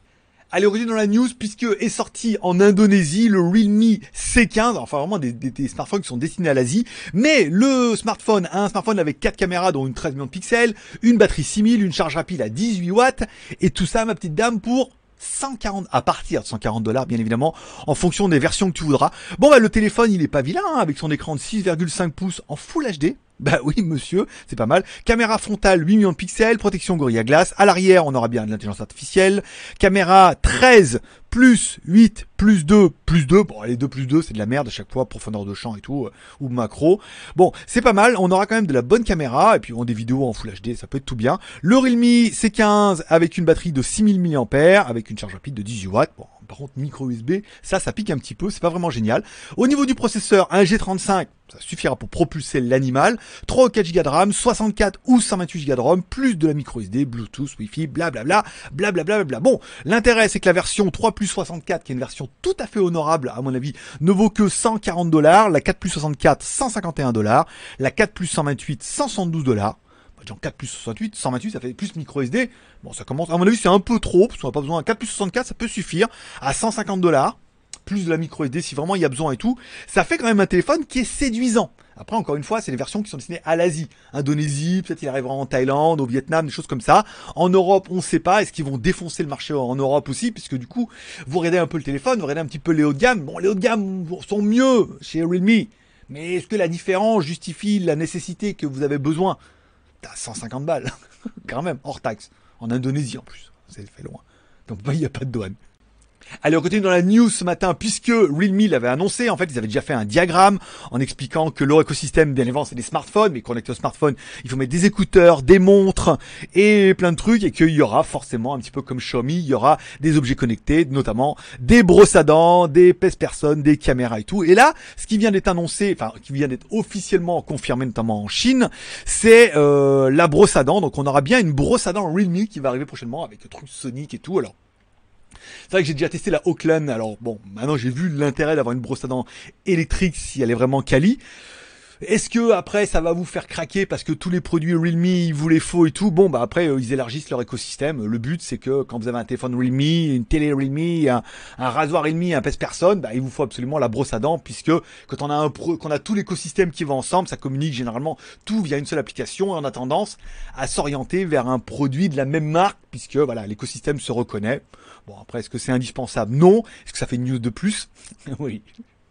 Allez, on dans la news puisque est sorti en Indonésie le Realme C15, enfin vraiment des, des, smartphones qui sont destinés à l'Asie, mais le smartphone un smartphone avec 4 caméras dont une 13 millions de pixels, une batterie 6000, une charge rapide à 18 watts, et tout ça ma petite dame pour 140 à partir de 140 dollars bien évidemment en fonction des versions que tu voudras. Bon bah le téléphone il est pas vilain hein, avec son écran de 6,5 pouces en Full HD bah oui, monsieur, c'est pas mal. Caméra frontale 8 millions de pixels, protection Gorilla Glass. À l'arrière, on aura bien de l'intelligence artificielle. Caméra 13 plus 8 plus 2 plus 2. Bon, les 2 plus 2, c'est de la merde à chaque fois, profondeur de champ et tout, euh, ou macro. Bon, c'est pas mal. On aura quand même de la bonne caméra, et puis on des vidéos en Full HD, ça peut être tout bien. Le Realme C15 avec une batterie de 6000 mAh, avec une charge rapide de 18 watts. Bon, par contre, micro USB, ça, ça pique un petit peu, c'est pas vraiment génial. Au niveau du processeur, un G35, ça suffira pour propulser l'animal. 3 ou 4 Go de RAM, 64 ou 128 Go de ROM, plus de la micro SD, Bluetooth, Wi-Fi, blablabla, blablabla, bla. Bon, l'intérêt, c'est que la version 3 plus 64, qui est une version tout à fait honorable, à mon avis, ne vaut que 140 dollars. La 4 plus 64, 151 dollars. La 4 plus 128, 172 dollars. 4 plus 68, 128, ça fait plus micro SD. Bon, ça commence, à mon avis, c'est un peu trop, parce qu'on n'a pas besoin. 4 plus 64, ça peut suffire. À 150 dollars, plus de la micro SD si vraiment il y a besoin et tout. Ça fait quand même un téléphone qui est séduisant. Après, encore une fois, c'est les versions qui sont destinées à l'Asie. Indonésie, peut-être il arrivera en Thaïlande, au Vietnam, des choses comme ça. En Europe, on ne sait pas. Est-ce qu'ils vont défoncer le marché en Europe aussi? Puisque du coup, vous regardez un peu le téléphone, vous regardez un petit peu les hauts de gamme. Bon, les hauts de gamme sont mieux chez Realme. Mais est-ce que la différence justifie la nécessité que vous avez besoin? T'as 150 balles, quand même, hors taxe. En Indonésie en plus, c'est fait loin. Donc il n'y a pas de douane. Allez, on continue dans la news ce matin, puisque Realme l'avait annoncé, en fait, ils avaient déjà fait un diagramme en expliquant que leur écosystème, bien évidemment, c'est des smartphones, mais connecté au smartphone, il faut mettre des écouteurs, des montres et plein de trucs, et qu'il y aura forcément, un petit peu comme Xiaomi, il y aura des objets connectés, notamment des brosses à dents, des pèse-personnes, des caméras et tout. Et là, ce qui vient d'être annoncé, enfin, qui vient d'être officiellement confirmé, notamment en Chine, c'est euh, la brosse à dents. Donc, on aura bien une brosse à dents Realme qui va arriver prochainement avec le truc Sonic et tout. Alors, c'est vrai que j'ai déjà testé la Oakland. Alors bon, maintenant j'ai vu l'intérêt d'avoir une brosse à dents électrique si elle est vraiment quali. Est-ce que après ça va vous faire craquer parce que tous les produits Realme ils vous les faux et tout? Bon bah après euh, ils élargissent leur écosystème. Le but c'est que quand vous avez un téléphone Realme, une télé Realme, un, rasoir Realme, un pèse-personne, bah, il vous faut absolument la brosse à dents puisque quand on a un a tout l'écosystème qui va ensemble, ça communique généralement tout via une seule application et on a tendance à s'orienter vers un produit de la même marque puisque voilà l'écosystème se reconnaît. Bon après est-ce que c'est indispensable? Non. Est-ce que ça fait une news de plus? Oui.